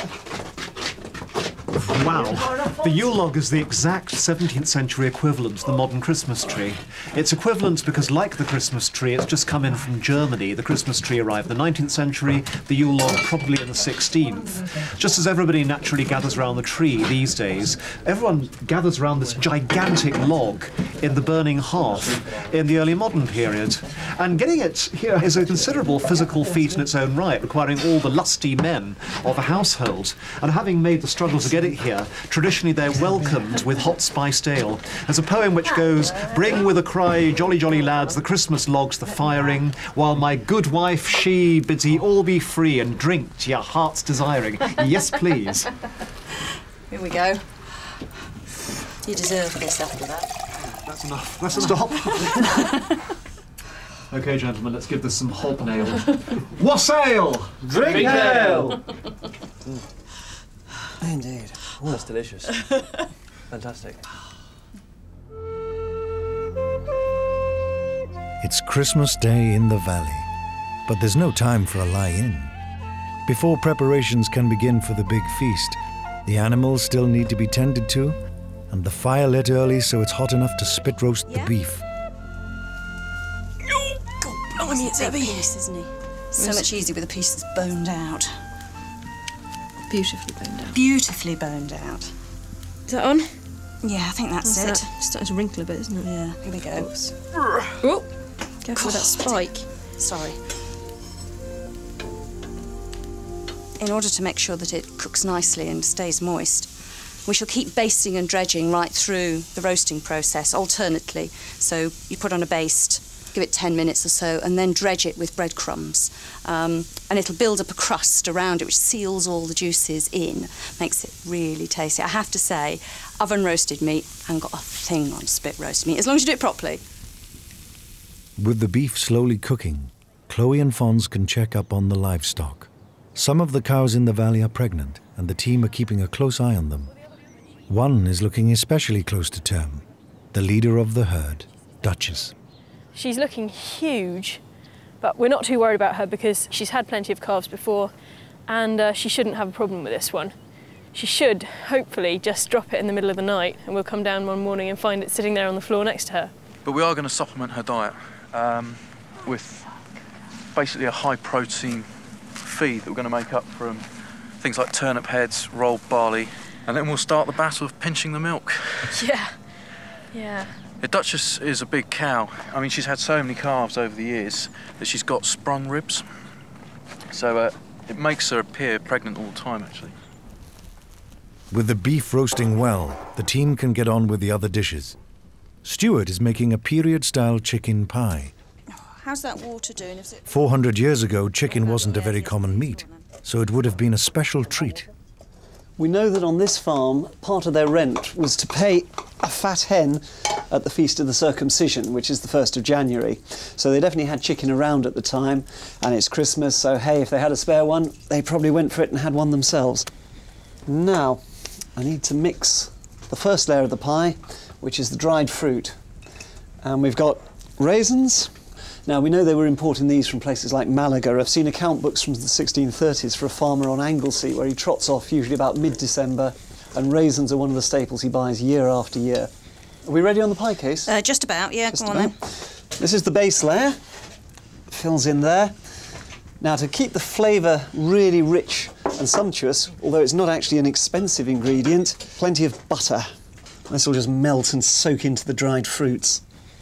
Wow. The Yule log is the exact 17th century equivalent to the modern Christmas tree. It's equivalent because, like the Christmas tree, it's just come in from Germany. The Christmas tree arrived in the 19th century, the Yule log probably in the 16th. Just as everybody naturally gathers around the tree these days, everyone gathers around this gigantic log in the burning hearth in the early modern period. And getting it here is a considerable physical feat in its own right, requiring all the lusty men of a household. And having made the struggle to get it here, traditionally they're welcomed with hot spiced ale. There's a poem which goes, Bring with a cry, jolly jolly lads, the Christmas logs the firing, while my good wife, she bids ye all be free and drink to your heart's desiring. Yes, please. Here we go. You deserve this after that. That's enough. Let's stop. okay, gentlemen, let's give this some hobnail. Wassail! Drink ale! Indeed. That's delicious. Fantastic. It's Christmas Day in the valley, but there's no time for a lie in. Before preparations can begin for the big feast, the animals still need to be tended to, and the fire lit early so it's hot enough to spit roast the Yeah? beef. Blimey, it's heavy. Piece, isn't he? So much easier with a piece that's boned out. Beautifully boned out. Beautifully boned out. Is that on? Yeah, I think that's That's it. it. Starting to wrinkle a bit, isn't it? Yeah, here we go. Oh, careful with that spike. Sorry. In order to make sure that it cooks nicely and stays moist, we shall keep basting and dredging right through the roasting process alternately. So you put on a baste, give it 10 minutes or so, and then dredge it with breadcrumbs. Um, and it'll build up a crust around it which seals all the juices in, makes it really tasty. I have to say, oven roasted meat, and got a thing on spit roast meat, as long as you do it properly. With the beef slowly cooking, Chloe and Fonz can check up on the livestock. Some of the cows in the valley are pregnant, and the team are keeping a close eye on them. One is looking especially close to term, the leader of the herd, Duchess. She's looking huge, but we're not too worried about her because she's had plenty of calves before and uh, she shouldn't have a problem with this one. She should, hopefully, just drop it in the middle of the night and we'll come down one morning and find it sitting there on the floor next to her. But we are going to supplement her diet um, with basically a high protein feed that we're going to make up from things like turnip heads, rolled barley, and then we'll start the battle of pinching the milk. Yeah. Yeah. The Duchess is a big cow. I mean, she's had so many calves over the years that she's got sprung ribs. So uh, it makes her appear pregnant all the time, actually. With the beef roasting well, the team can get on with the other dishes. Stuart is making a period style chicken pie. How's that water doing? Is it 400 years ago, chicken wasn't a very common meat, so it would have been a special treat. We know that on this farm, part of their rent was to pay a fat hen at the Feast of the Circumcision, which is the 1st of January. So they definitely had chicken around at the time, and it's Christmas, so hey, if they had a spare one, they probably went for it and had one themselves. Now, I need to mix the first layer of the pie, which is the dried fruit. And we've got raisins. Now, we know they were importing these from places like Malaga. I've seen account books from the 1630s for a farmer on Anglesey where he trots off usually about mid December, and raisins are one of the staples he buys year after year. Are we ready on the pie case? Uh, just about, yeah, Just about. then. This is the base layer, fills in there. Now, to keep the flavour really rich and sumptuous, although it's not actually an expensive ingredient, plenty of butter. This will just melt and soak into the dried fruits.